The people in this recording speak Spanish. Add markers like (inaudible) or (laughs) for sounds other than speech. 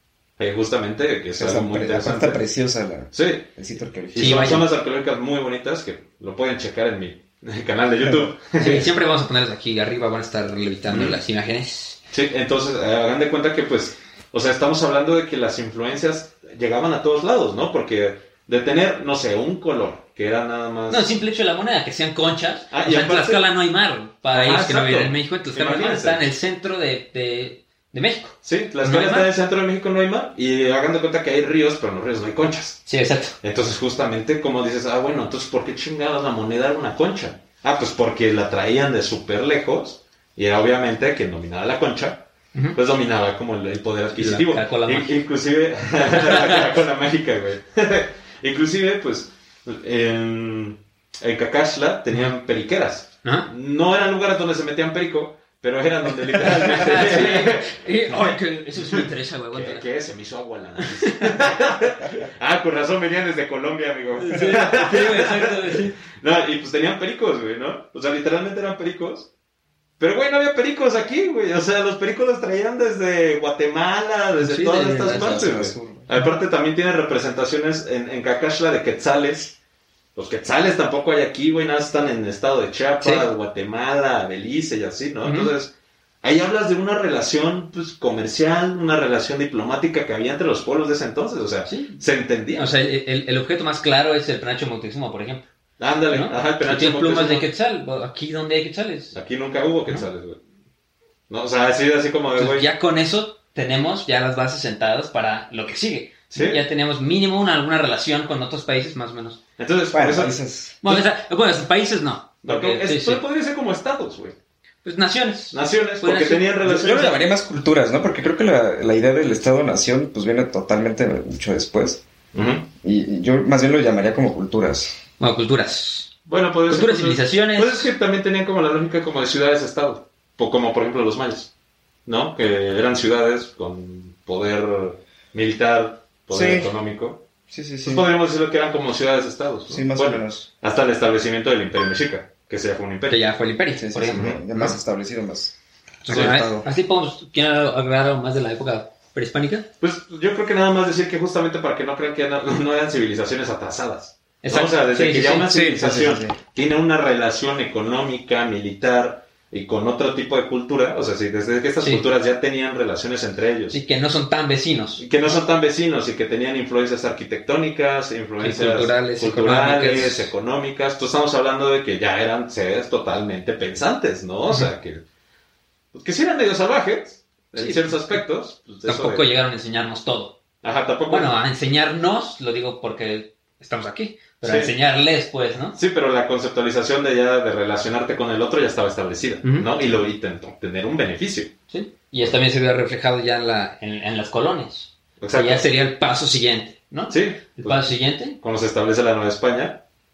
justamente, que es Es algo muy interesante. preciosa la, Sí, el sitio arqueológico. y Sí, son zonas arqueológicas muy bonitas que lo pueden checar en mi, (laughs) canal de YouTube. Sí, siempre vamos a ponerlas aquí arriba, van a estar levitando las imágenes. Sí, entonces hagan de cuenta que pues, o sea, estamos hablando de que las influencias llegaban a todos lados, ¿no? Porque de tener, no sé, un color, que era nada más... No, el simple hecho de la moneda, que sean conchas. Ah, o sea, en Tlaxcala no hay mar para Ah, ellos que no exacto. viven en México. En Tlaxcala no está en el centro de, de, de México. Sí, las No está en el centro de México, no hay mar, y hagan de cuenta que hay ríos, pero en los ríos no hay conchas. Sí, exacto. Entonces, justamente, como dices, ah, bueno, entonces, ¿por qué chingados la moneda era una concha? Ah, pues porque la traían de súper lejos, y era obviamente quien dominaba la concha, pues dominaba como el, poder adquisitivo. La Coca-Cola In- inclusive, (laughs) la Coca-Cola mágica, güey. (laughs) inclusive, pues, en, en Cacaxtla tenían periqueras. No eran lugares donde se metían perico, pero eran donde (laughs) literalmente... Sí. Y- ay, que eso sí me interesa, güey. ¿Qué, qué? Se me hizo agua en la nariz. (laughs) ah, con razón venían desde Colombia, amigo. Sí, sí, exacto, sí. (laughs) No, y pues tenían pericos, güey, ¿no? O sea, literalmente eran pericos. Pero, güey, no había pericos aquí, güey. O sea, los pericos los traían desde Guatemala, desde Sí, todas de- estas de- partes, güey. Aparte, también tiene representaciones en, en Cacaxtla de quetzales. Los quetzales tampoco hay aquí, güey. Nada, están en el estado de Chiapas, Sí. Guatemala, Belice y así, ¿no? Entonces, ahí hablas de una relación pues, comercial, una relación diplomática que había entre los pueblos de ese entonces. O sea, Sí. se entendía. O sea, el, el- el objeto más claro es el penacho Moctezuma, por ejemplo. Ándale, ¿no? ajá, el tiene plumas de quetzal. Aquí donde hay quetzales. Aquí nunca hubo quetzales, güey. No, o sea, así, así como de, güey. ya con eso tenemos ya las bases sentadas para lo que sigue. Sí. Ya tenemos mínimo una, alguna relación con otros países, más o menos. Entonces, Bueno, eso. países- Bueno, países no. Porque Porque, es- sí, sí. podría ser como estados, güey. Pues naciones. Naciones, Pueden porque ser- tenían Yo, yo relaciones. lo llamaría más culturas, ¿no? Porque creo que la, la idea del Estado-Nación pues viene totalmente mucho después. Y yo más bien lo llamaría como culturas. Bueno, culturas. Bueno, ser. Culturas, civilizaciones. Pues es que también tenían como la lógica como de ciudades-estado. Como por ejemplo los mayas, ¿no? Que eran ciudades con poder militar, poder Sí. económico. Sí, sí, sí. Pues podríamos decirlo que eran como ciudades-estados. ¿no? Sí, más Bueno, o menos. Hasta el establecimiento del Imperio Mexica, que se fue un Que imperio. ya fue el imperio, Sí, sí, por sí, ejemplo. ya más establecido, más. Entonces, así podemos. ¿Quieren agregar algo más de la época prehispánica? Pues yo creo que nada más decir que justamente para que no crean que no, (laughs) no eran civilizaciones atrasadas. Exacto. O sea, desde Sí, que sí, ya una civilización tiene una relación económica, militar, y con otro tipo de cultura, o sea, si desde que estas culturas ya tenían relaciones entre ellos, Sí, que no son tan vecinos. y que no son tan vecinos y que tenían influencias arquitectónicas, influencias culturales, culturales, económicas. económicas, pues estamos hablando de que ya eran seres totalmente pensantes, ¿no? O sea, que, pues, que sí eran medio salvajes en ciertos aspectos. pues, Tampoco de- llegaron a enseñarnos todo. Ajá, tampoco. Bueno, a enseñarnos, lo digo porque estamos aquí, pero a Sí. enseñarles, pues, ¿no? Sí, pero la conceptualización de ya de relacionarte con el otro ya estaba establecida. ¿no? Y lo intentó obtener un beneficio. Sí. Y esto también se vio reflejado ya en, la, en, en las colonias. Exacto. ya sería el paso siguiente, ¿no? Sí. El pues, paso siguiente. cuando se establece la Nueva España,